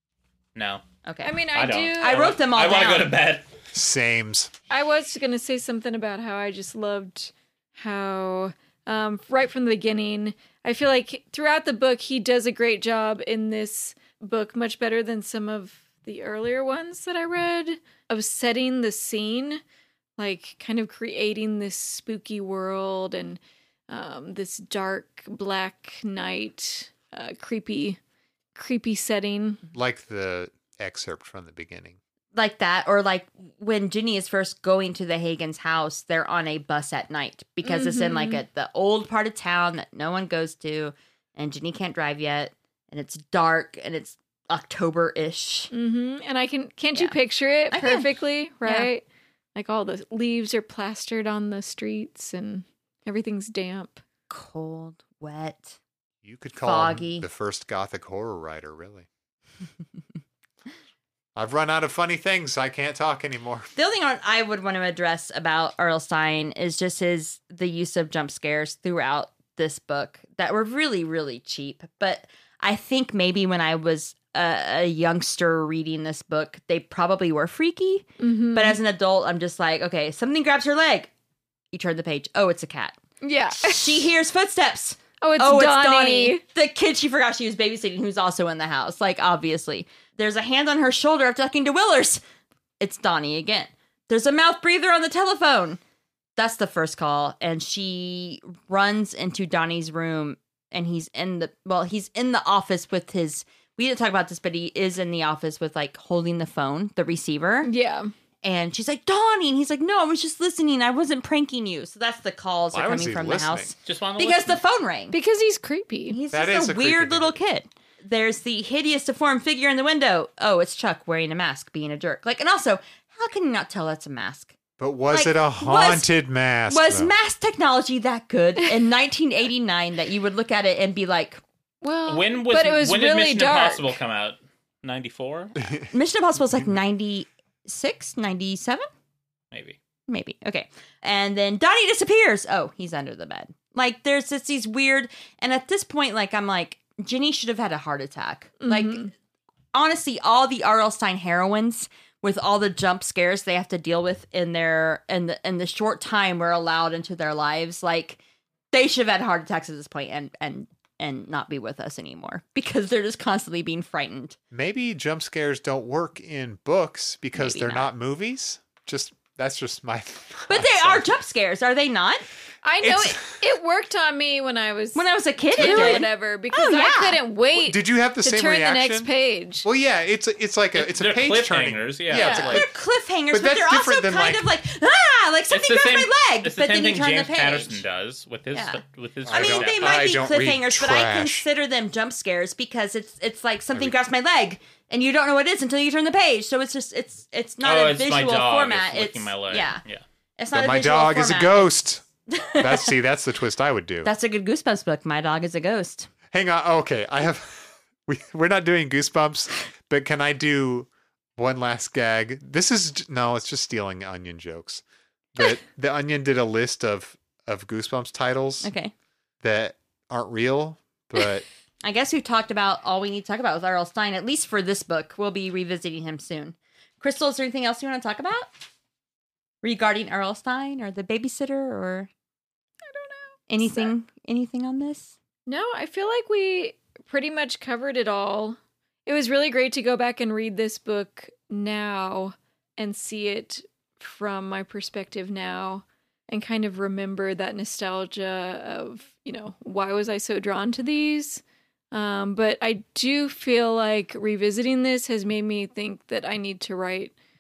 No, Okay. I mean, I, I, do. don't. I, I wrote want- them all I want down. to go to bed. Sames. was going to say something about how I just loved how, um, right from the beginning, I feel like throughout the book, he does a great job in this book, much better than some of the earlier ones that I read, of setting the scene, like kind of creating this spooky world and um, this dark black night, uh, creepy, creepy setting. Like the excerpt from the beginning. like that, or like when Ginny is first going to the Hagen's house, they're on a bus at night because it's in like a, the old part of town that no one goes to, and Ginny can't drive yet, and it's dark and it's October ish. Mm-hmm. And I can can't you Yeah. picture it I can. perfectly, right? Like all the leaves are plastered on the streets and everything's damp. Cold, wet. You could call him Foggy. the first gothic horror writer, really. I've run out of funny things. I can't talk anymore. The only thing on- I would want to address about Earl Stein is just his the use of jump scares throughout this book that were really really cheap. But I think maybe when I was a, a youngster reading this book, they probably were freaky. Mm-hmm. But as an adult, I'm just like, okay, something grabs her leg. You turn the page. Oh, it's a cat. yeah. She hears footsteps. Oh, it's oh, Donnie. it's Donnie. The kid she forgot she was babysitting, who's also in the house. Like, obviously. There's a hand on her shoulder ducking to Willers. It's Donnie again. There's a mouth breather on the telephone. That's the first call, and she runs into Donnie's room, and he's in the well, he's in the office with his. We didn't talk about this, but he is in the office with like holding the phone, the receiver, Yeah. and she's like Donnie, and he's like, "No, I was just listening. I wasn't pranking you." So that's the calls Why are was coming he from the listening? house Just want to because the phone rang. Because he's creepy. He's That just is a, a creepy weird thing to little do. kid. There's the hideous deformed figure in the window. Oh, it's Chuck wearing a mask, being a jerk. Like, and also, how can you not tell that's a mask? But was Like, it a was- haunted mask? Was though? mask technology that good in 1989 that you would look at it and be like, Well, when was but it was when did really Mission dark. Impossible come out? Ninety four, Mission Impossible is like 96, 97? maybe. Maybe. Okay. And then Donnie disappears. Oh, he's under the bed. Like, there's just these weird. And at this point, like, I'm like, Ginny should have had a heart attack. Like, Mhm. honestly, all the R.L. Stein heroines with all the jump scares they have to deal with in their in the in the short time we're allowed into their lives, like they should have had heart attacks at this point and and and not be with us anymore because they're just constantly being frightened. Maybe jump scares don't work in books because Maybe they're not. not. movies. Just that's just my. But they are jump scares, are they not? I know It's- it, it worked on me when I was When I was a kid, it kid or did. whatever because Oh, yeah. I couldn't wait Did you have the to same turn reaction? the next page. Well, yeah, it's a, it's like a It's- it's a they're page turning. cliffhangers, yeah. it's Yeah. like They're cliffhangers, but, But that's they're also different than, kind like- of like ah, like It's something the grabbed same. my leg. It's the but same then you thing turn James the page. Patterson does with his Yeah. with his. I I mean, don't- they I might be don't read cliffhangers, but I trash. consider them jump scares because it's it's like something grabs my leg and you don't know what it is until you turn the page. So it's just it's it's not oh, a it's visual my dog. format. It's, It's, licking my leg. yeah, yeah. it's not But a my visual dog format. is a ghost. That's see, that's the twist I would do. That's a good Goosebumps book. My dog is a ghost. Hang on. Oh, Okay, I have. We we're not doing goosebumps, but can I do one last gag? This is j- no, it's just stealing onion jokes. But the onion did a list of of goosebumps titles Okay, that aren't real, but I guess we've talked about all we need to talk about with R.L. Stein at least for this book. We'll be revisiting him soon. Crystal, is there anything else you want to talk about regarding R.L. Stein or the babysitter or I don't know anything anything on this? No, I feel like we pretty much covered it all. It was really great to go back and read this book now and see it from my perspective now and kind of remember that nostalgia of, you know, why was I so drawn to these? Um, but I do feel like revisiting this has made me think that I need to write